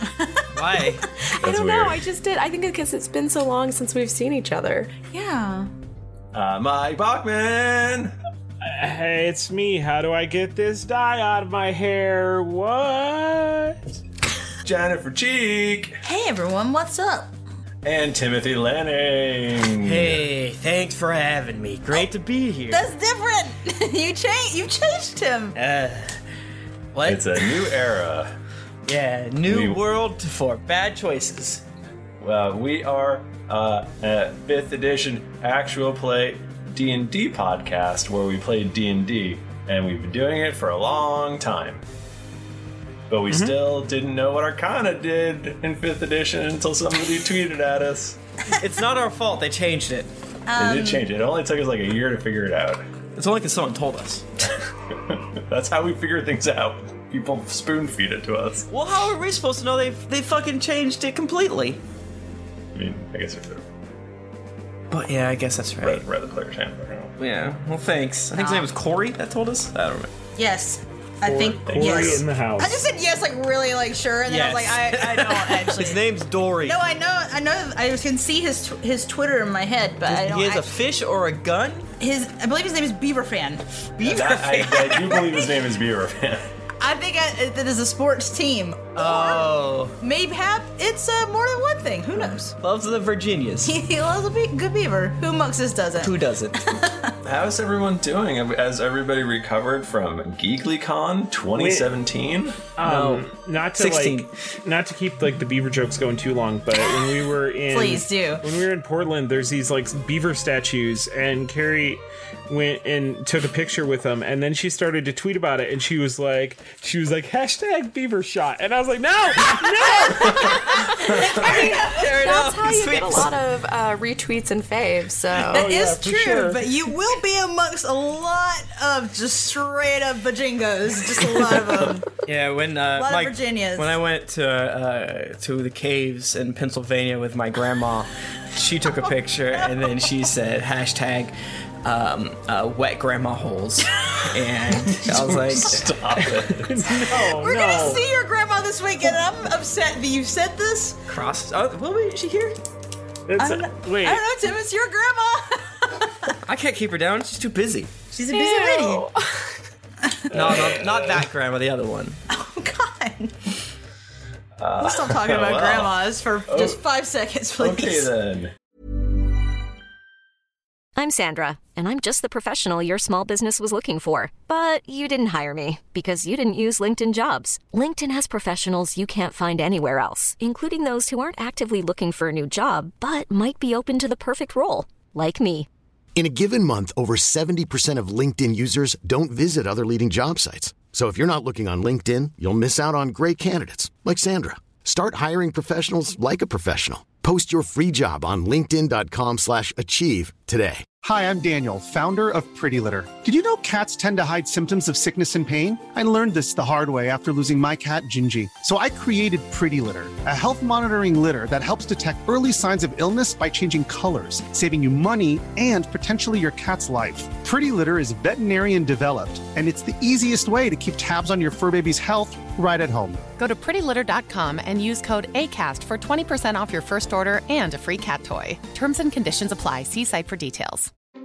Why? I weird. don't know, I just did. I think because it's been so long since we've seen each other. Yeah. Uh, Mike Bachman. Hey, it's me. How do I get this dye out of my hair? What? Jennifer Cheek. Hey everyone, what's up? And Timothy Lanning. Hey, thanks for having me. Great to be here. That's different. you changed. You changed him. Uh, what? It's a new era. yeah, new We- world for bad choices. Uh, we are uh, a fifth edition actual play D and D podcast where we play D and D, and we've been doing it for a long time. But Mm-hmm. we still didn't know what Arcana did in fifth edition until somebody tweeted at us. it's not our fault they changed it. Um, they did change it. It only took us like a year to figure it out. It's only because someone told us. That's how we figure things out. People spoon feed it to us. Well, how are we supposed to know they they fucking changed it completely? I mean, I guess if they're But yeah, I guess that's right. rather, rather players handler. Yeah. Well, thanks. I think his name was Corey that told us. I don't know. Yes. I think Corey yes. in the house. I just said yes, like really, like sure, and then I was like, Yes. I, I don't actually. His name's Dory. No, I know, I know, I can see his tw- his Twitter in my head, but I don't. he has a act- fish or a gun. his, I believe his name is Beaver Fan. Beaver. That, I, fan. I do believe his name is Beaver Fan. I think I, that is a sports team. oh, Maybe hap it's uh, more than one thing. Who knows? loves the Virginias. He, he loves a big, good beaver. Who amongst us doesn't? Who doesn't? How's everyone doing? Has everybody recovered from GeeklyCon 2017? um, not to 16. like, not to keep like the beaver jokes going too long, but when we were in, Please do. When we were in Portland, there's these like beaver statues, and Carrie went and took a picture with them, and then she started to tweet about it, and she was like, she was like hashtag beaver shot, and I was like, no, no. Fair That's enough. how you get a Sweet. Oh, lot of uh, retweets and faves. So That yeah, is for true, sure. but you will be amongst a lot of just straight up bajingos. Just a lot of them. Yeah, when uh, Lot of my- Virginias. When I went to uh, to the caves in Pennsylvania with my grandma, she took a picture and then she said hashtag um, uh, wet grandma holes, and I was like, Stop it. no We're no. gonna see your grandma this weekend. and I'm upset that you said this. cross. Oh, will we- is she here? It's- I'm not- wait, I don't know, Tim. It's your grandma. I can't keep her down. She's too busy. She's a busy lady. Oh No, no, not that grandma. The other one. God. Let's stop talking about wow. grandmas for just five seconds, please. Okay then. I'm Sandra, and I'm just the professional your small business was looking for. But you didn't hire me because you didn't use LinkedIn jobs. LinkedIn has professionals you can't find anywhere else, including those who aren't actively looking for a new job but might be open to the perfect role, like me. In a given month, over 70% of LinkedIn users don't visit other leading job sites. So if you're not looking on LinkedIn, you'll miss out on great candidates like Sandra. Start hiring professionals like a professional. Post your free job on linkedin.com/achieve slash achieve today. Hi, I'm Daniel, founder of Pretty Litter. Did you know cats tend to hide symptoms of sickness and pain? I learned this the hard way after losing my cat, Gingy. So I created Pretty Litter, a health monitoring litter that helps detect early signs of illness by changing colors, saving you money and potentially your cat's life. Pretty Litter is veterinarian developed, and it's the easiest way to keep tabs on your fur baby's health right at home. Go to prettylitter.com and use code ACAST for 20% off your first order and a free cat toy. Terms and conditions apply. See site for details.